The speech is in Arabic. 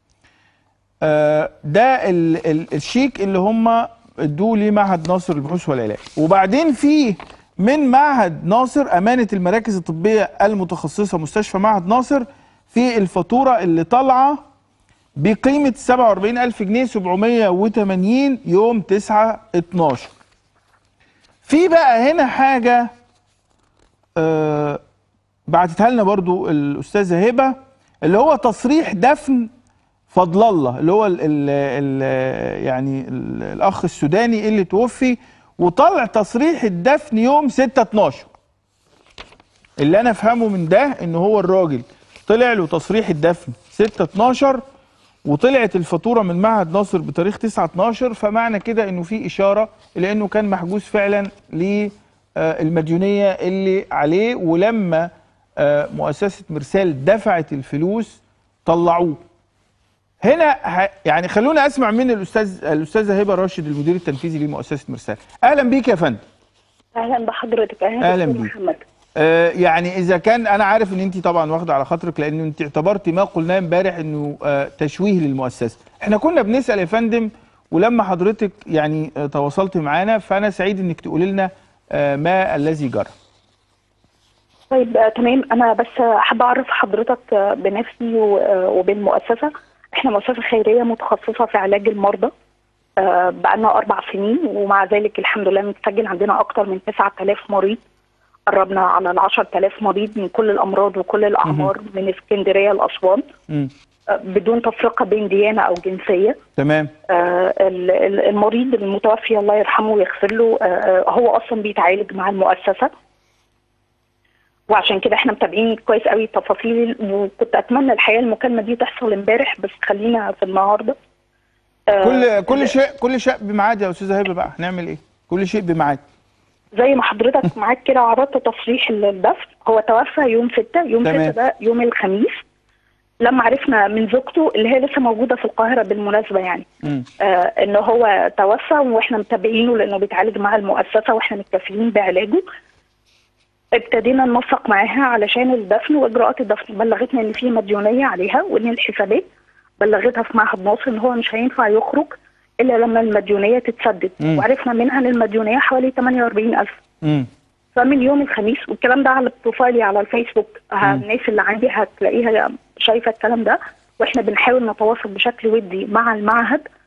آه، ده ال- ال- الشيك اللي هم ادوه لمعهد ناصر للبحوث والعلاج. وبعدين في من معهد ناصر أمانة المراكز الطبية المتخصصة مستشفى معهد ناصر في الفاتورة اللي طالعة بقيمة 47000 جنيه 780 يوم 9 12 في بقى هنا حاجة آه بعتتها لنا برضو الأستاذة هبة اللي هو تصريح دفن فضل الله اللي هو ال ال ال يعني ال الأخ السوداني اللي توفي وطلع تصريح الدفن يوم 6 12 اللي أنا أفهمه من ده إن هو الراجل طلع له تصريح الدفن 6 12 وطلعت الفاتورة من معهد ناصر بتاريخ 9 12 فمعنى كده إنه في إشارة إلى إنه كان محجوز فعلا للمديونية اللي عليه ولما مؤسسة مرسال دفعت الفلوس طلعوه. هنا يعني خلونا أسمع من الأستاذ الأستاذة هبة راشد المدير التنفيذي لمؤسسة مرسال. أهلا بيك يا فندم. أهلا بحضرتك. أهلا, أهلاً بيك. محمد. آه، يعني إذا كان أنا عارف إن أنت طبعا واخدة على خاطرك لأن أنت اعتبرت ما قلناه امبارح إنه آه، تشويه للمؤسسة. إحنا كنا بنسأل يا فندم ولما حضرتك يعني آه، تواصلت معانا فأنا سعيد إنك تقولي لنا آه، ما الذي جرى. طيب آه، تمام. أنا بس حابه أعرف حضرتك آه، بنفسي آه، وبالمؤسسه إحنا مؤسسة خيرية متخصصة في علاج المرضى آه، بقالنا أربع سنين ومع ذلك الحمد لله متسجل عندنا أكتر من 9000 مريض. قربنا على ال 10000 مريض من كل الأمراض وكل الأعمار من اسكندرية لأسوان. آه، بدون تفرقة بين ديانة أو جنسية. تمام. آه، ال- ال- المريض المتوفي الله يرحمه ويغفر له آه، هو أصلا بيتعالج مع المؤسسة. وعشان كده إحنا متابعين كويس قوي التفاصيل وكنت اتمنى الحقيقة المكالمة دي تحصل امبارح بس خلينا في النهارده. آه، كل كل شيء كل شيء بميعاد يا أستاذة هبة بقى. هنعمل إيه؟ كل شيء بميعاد. زي ما حضرتك معاك كده عرضت تصريح الدفن هو توفى يوم 6 يوم تمام. 6 ده يوم الخميس. لما عرفنا من زوجته اللي هي لسه موجودة في القاهرة بالمناسبة يعني. آه إن هو توفى وإحنا متابعينه لأنه بيتعالج مع المؤسسة وإحنا متكفلين بعلاجه. ابتدينا ننسق معاها علشان الدفن وإجراءات الدفن. بلغتنا إن في مديونية عليها وإن الحسابات بلغتها في معهد ناصر إن هو مش هينفع يخرج إلا لما المديونية تتسدد. مم. وعرفنا منها إن المديونية حوالي 48000 مم. فمن يوم الخميس والكلام ده على بروفايلي على الفيسبوك الناس اللي عندي هتلاقيها شايفة الكلام ده. وإحنا بنحاول نتواصل بشكل ودي مع المعهد